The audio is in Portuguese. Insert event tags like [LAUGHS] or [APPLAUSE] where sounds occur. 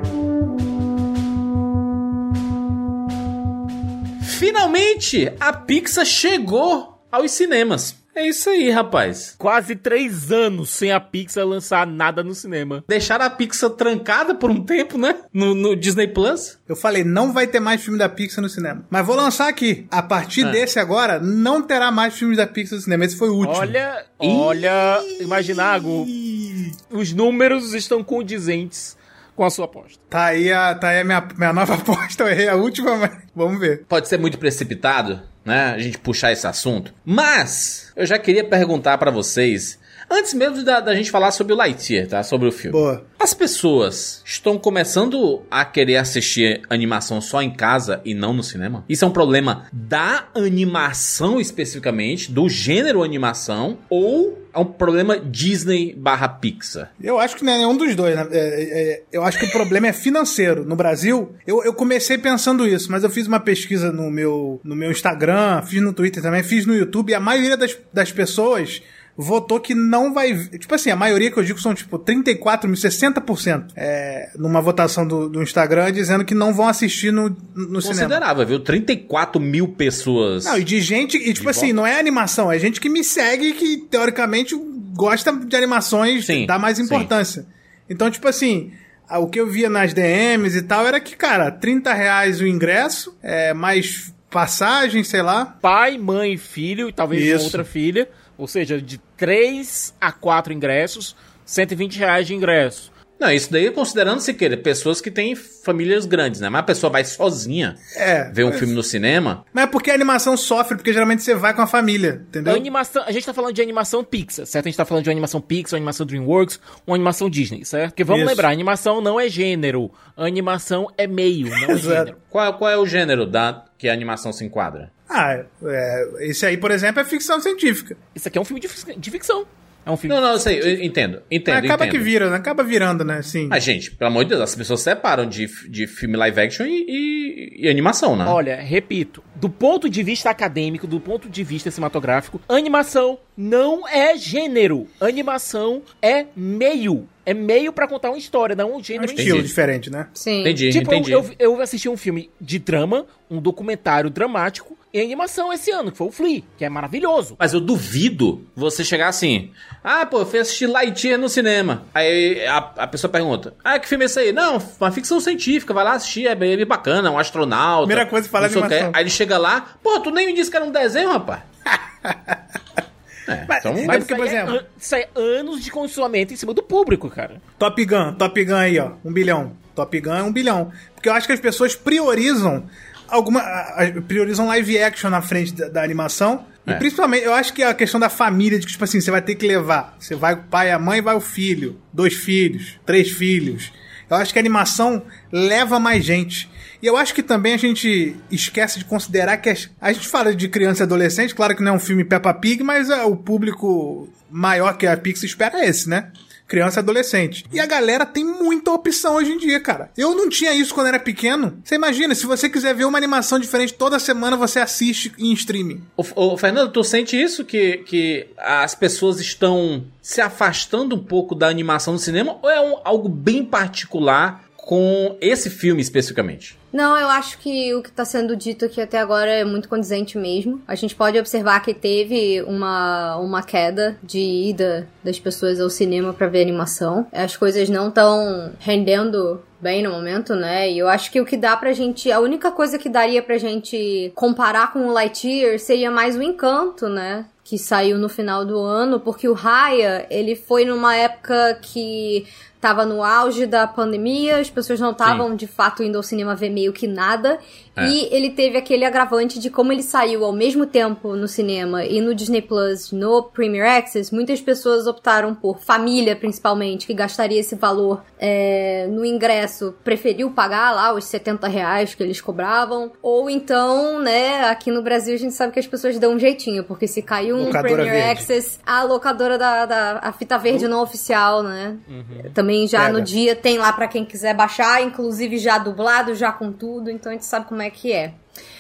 Finalmente, a Pixar chegou aos cinemas. É isso aí, rapaz. Quase três anos sem a Pixar lançar nada no cinema. Deixaram a Pixar trancada por um tempo, né? No, no Disney Plus. Eu falei, não vai ter mais filme da Pixar no cinema. Mas vou lançar aqui. A partir Ah. desse agora, não terá mais filmes da Pixar no cinema. Esse foi o último. Olha, olha, Imaginago, os números estão condizentes com a sua aposta. Tá aí a, tá aí a minha, minha nova [LAUGHS] aposta. Eu errei a última, mas vamos ver. Pode ser muito precipitado, né? A gente puxar esse assunto. Mas eu já queria perguntar pra vocês, antes mesmo da, da gente falar sobre o Lightyear, tá? Sobre o filme. Boa. As pessoas estão começando a querer assistir animação só em casa e não no cinema? Isso é um problema da animação especificamente, do gênero animação, ou é um problema Disney barra Pixar? Eu acho que não é nenhum dos dois. né? É, é, eu acho que o problema é financeiro. No Brasil, eu, eu comecei pensando isso, mas eu fiz uma pesquisa no meu, no meu Instagram, fiz no Twitter também, fiz no YouTube, e a maioria das, das pessoas votou que não vai. Tipo assim, a maioria que eu digo são tipo 34 mil, 60%. É, numa votação do, do Instagram dizendo que não vão assistir no, no cinema. Considerável, viu? 34 mil pessoas. Não, e de gente, e tipo assim, não é animação, é gente que me segue que teoricamente gosta de animações, Sim, dá mais sim. importância. Então, tipo assim, o que eu via nas DMs e tal era que, cara, 30 reais o ingresso, é, mais passagem, sei lá. Pai, mãe, filho e talvez Isso. outra filha. Ou seja, de 3 a 4 ingressos, 120 reais de ingresso. Não, isso daí é considerando se queira pessoas que têm famílias grandes, né? Mas a pessoa vai sozinha É. ver um filme no cinema. Mas é porque a animação sofre, porque geralmente você vai com a família, entendeu? A animação, a gente tá falando de animação Pixar, certo? A gente tá falando de uma animação Pixar, uma animação DreamWorks, uma animação Disney, certo? Porque vamos Isso. lembrar, animação não é gênero, animação é meio, não é [LAUGHS] gênero. Qual, qual é o gênero da que a animação se enquadra? Ah, é, esse aí, por exemplo, é ficção científica. Isso aqui é um filme de, de ficção. É um filme Não, não, eu sei, eu entendo, entendo, Mas acaba entendo. que vira, né? Acaba virando, né? Sim. Mas, gente, pelo amor de Deus, as pessoas separam de, de filme live action e, e- e animação, né? Olha, repito, do ponto de vista acadêmico, do ponto de vista cinematográfico, animação não é gênero. Animação é meio. É meio pra contar uma história, não um É um gênero estilo si. diferente, né? Sim. Entendi, Tipo, eu, entendi. eu, eu assisti um filme de drama, um documentário dramático em animação esse ano, que foi o Flea, que é maravilhoso. Mas eu duvido você chegar assim. Ah, pô, eu fui assistir Lightyear no cinema. Aí a, a pessoa pergunta: Ah, que filme é esse aí? Não, uma ficção científica, vai lá assistir, é bem, bem bacana, um astronauta. Primeira coisa que fala animação. Aí ele chega lá, pô, tu nem me disse que era um desenho, rapaz. [LAUGHS] é, Mas- então, É Mas porque, isso, por é exemplo- an- isso é anos de condicionamento em cima do público, cara. Top Gun, Top Gun aí, ó. Um bilhão. Top Gun é um bilhão. Porque eu acho que as pessoas priorizam alguma. priorizam live action na frente da, da animação. E É. principalmente, eu acho que a questão da família, de que, tipo assim, você vai ter que levar. Você vai o pai, a mãe, vai o filho. Dois filhos, três filhos. Eu acho que a animação leva mais gente. E eu acho que também a gente esquece de considerar que as- a gente fala de criança e adolescente, claro que não é um filme Peppa Pig, mas ah, o público maior que a Pixar espera é esse, né? Criança e adolescente. E a galera tem muita opção hoje em dia, cara. Eu não tinha isso quando era pequeno. Você imagina, se você quiser ver uma animação diferente toda semana, você assiste em streaming. Ô, ô, Fernando, tu sente isso? Que, que as pessoas estão se afastando um pouco da animação no cinema? Ou é um- algo bem particular com esse filme especificamente? Não, eu acho que o que está sendo dito aqui até agora é muito condizente mesmo. A gente pode observar que teve uma, uma queda de ida das pessoas ao cinema para ver animação. As coisas não estão rendendo bem no momento, né? E eu acho que o que dá pra gente. A única coisa que daria pra gente comparar com o Lightyear seria mais o encanto, né? Que saiu no final do ano, porque o Raya, ele foi numa época que tava no auge da pandemia, as pessoas não estavam de fato indo ao cinema ver meio que nada. É. E ele teve aquele agravante de como ele saiu ao mesmo tempo no cinema e no Disney Plus, no Premier Access, muitas pessoas optaram por família, principalmente, que gastaria esse valor é, no ingresso, preferiu pagar lá os 70 reais que eles cobravam. Ou então, né, aqui no Brasil a gente sabe que as pessoas dão um jeitinho, porque se caiu um Locadora Premier verde. Access, a locadora da, da a fita verde não oficial, né? Também já Pega. no dia tem lá pra quem quiser baixar, inclusive já dublado, já com tudo, então a gente sabe como é que é.